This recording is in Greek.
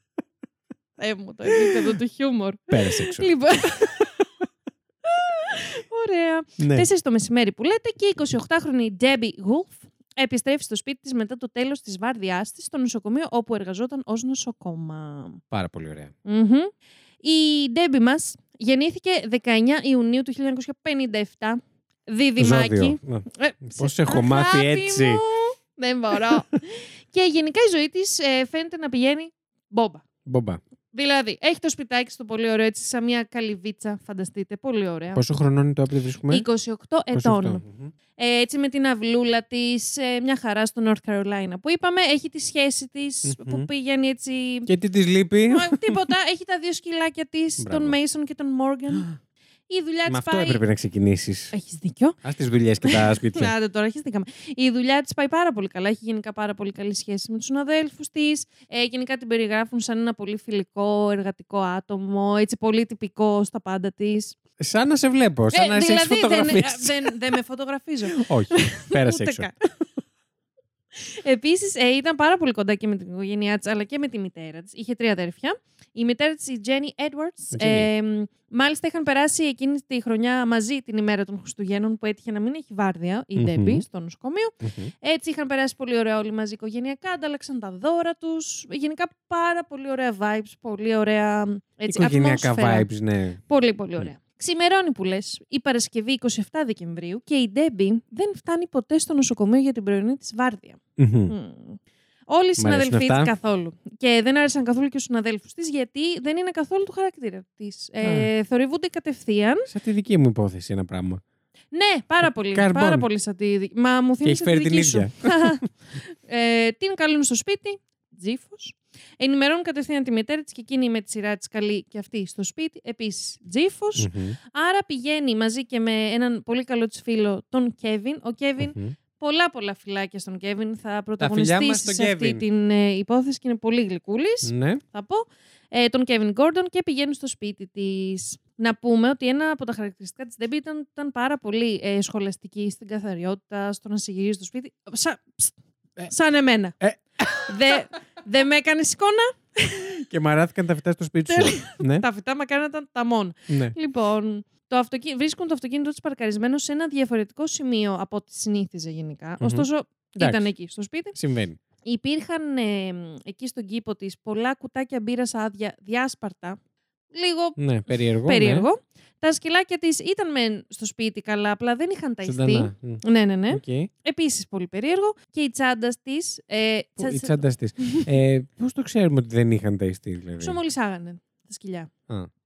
Ε, μου το επίπεδο του χιούμορ. Πέρασε έξω. Λοιπόν. Ωραία. Ναι. 4 το μεσημέρι που λέτε και η 28χρονη Debbie Wolf επιστρέφει στο σπίτι της μετά το τέλος της βάρδιάς της στο νοσοκομείο όπου εργαζόταν ως νοσοκόμα. Πάρα πολύ ωραία. Μμμ. Η Ντέμπι μας γεννήθηκε 19 Ιουνίου του 1957. Δίδυμάκι. Ζώδιο. Ναι. Ε, Πώς σε- έχω μάθει αγάπη έτσι. μου. Δεν μπορώ. και γενικά η ζωή της ε, φαίνεται να πηγαίνει μπόμπα. Μπομπά. Δηλαδή, έχει το σπιτάκι στο πολύ ωραίο, έτσι, σαν μια καλυβίτσα, φανταστείτε. Πολύ ωραία. Πόσο χρονών είναι το που τη βρίσκουμε. 28 ετών. Ε, έτσι με την αυλούλα τη, μια χαρά στο North Carolina. Που είπαμε, έχει τη σχέση τη Μμμ. που πηγαίνει έτσι. Και τι τη λείπει. Μα, τίποτα. Έχει τα δύο σκυλάκια τη, Μπράβο. τον Mason και τον Morgan. Η δουλειά Με τη αυτό πάει. έπρεπε Ναι. να ξεκινήσει. Έχει δίκιο. Α τι δουλειέ και τα σπίτια. Άντε τώρα, χαιστήκαμε. Η δουλειά τη πάει πάρα πολύ καλά. Έχει γενικά πάρα πολύ καλή σχέση με του συναδέλφου τη. Ε, γενικά την περιγράφουν σαν ένα πολύ φιλικό, εργατικό άτομο. Έτσι, πολύ τυπικό στα πάντα τη. Σαν να σε βλέπω, σαν να σε έχει Ε, δηλαδή, δεν, ε, φωτογραφίσει. δεν, δεν με φωτογραφίζω. Όχι, πέρασε Ούτε έξω. καν. Επίση, ήταν πάρα πολύ κοντά και με την οικογένειά τη, αλλά και με τη μητέρα τη. Είχε τρία αδέρφια. Η μητέρα τη, η Jenny Edwards, Jenny. ε, μ, μάλιστα είχαν περάσει εκείνη τη χρονιά μαζί την ημέρα των Χριστουγέννων που έτυχε να μην έχει βάρδια η Μμμ. Ντέμπι στο νοσοκομείο. Μμμ. Έτσι είχαν περάσει πολύ ωραία όλοι μαζί οικογενειακά, ανταλλάξαν τα δώρα του. Γενικά πάρα πολύ ωραία vibes, πολύ ωραία έτσι, Οικογενειακά ατμόσφαιρα. vibes, ναι. Πολύ, πολύ ωραία. Ξημερώνει που λε, η Παρασκευή 27 Δεκεμβρίου και η Ντέμπι δεν φτάνει ποτέ στο νοσοκομείο για την πρωινή τη βάρδια. Μμμ. Μμμ. Όλοι οι Μ' αρέσουν συναδελφοί τη αυτά. καθόλου. Και δεν άρεσαν καθόλου και στου συναδέλφου τη, γιατί δεν είναι καθόλου του χαρακτήρα τη. Ε, θορυβούνται κατευθείαν. Σαν τη δική μου υπόθεση ένα πράγμα. Ναι, πάρα πολύ. Καρμπών. Πάρα πολύ σαν τη δική. Μα μου θύμισε έχει φέρει τη την δική σου. ίδια. ε, την καλούν στο σπίτι, τζίφο. Ενημερώνουν κατευθείαν τη μητέρα τη και εκείνη με τη σειρά τη καλεί και αυτή στο σπίτι, επίση τζίφο. Μμμ. Άρα πηγαίνει μαζί και με έναν πολύ καλό τη φίλο, τον Κέβιν. Ο Κέβιν, Μμμ. πολλά πολλά φυλάκια στον Κέβιν. Θα φιλιά μας πρωταγωνιστήσει στον σε αυτή Κέβιν. την ε, υπόθεση και είναι πολύ γλυκούλης, Ναι. θα πω. Ε, τον Κέβιν Γκόρντον και πηγαίνει στο σπίτι της. Να πούμε ότι ένα από τα χαρακτηριστικά της Ντέμπι ήταν, ήταν πάρα πολύ ε, σχολαστική στην καθαριότητα, στο να συγυρίζει το σπίτι. Σαν, ψτ, Ε. σαν εμένα. Ε. Δεν δε με έκανε εικόνα. Και μαράθηκαν τα φυτά στο σπίτι σου. ναι. Τα φυτά με κάνανε τα μόνα. ναι. Λοιπόν, το αυτοκι... βρίσκουν το αυτοκίνητο τη παρκαρισμένο σε ένα διαφορετικό σημείο από ό,τι συνήθιζε γενικά. Μμμ. Ωστόσο, Εντάξει. Ήταν εκεί στο σπίτι. Συμβαίνει. Υπήρχαν ε, μ, εκεί στον κήπο τη πολλά κουτάκια μπύρα άδεια, διάσπαρτα. Λίγο Ναι, περίεργο. περίεργο. Τα σκυλάκια τη ήταν μεν στο σπίτι καλά, απλά δεν είχαν Ναι. ταϊστεί. Ζωντανά. Μμ. Ναι, ναι, ναι. Οκ. Επίση πολύ περίεργο. Και η τσάντα τη. Ε, Που- Η τσάντα τη. ε, Πώ το ξέρουμε ότι δεν είχαν ταϊστεί, δηλαδή. Ψωμολυσάγανε τα σκυλιά. Α.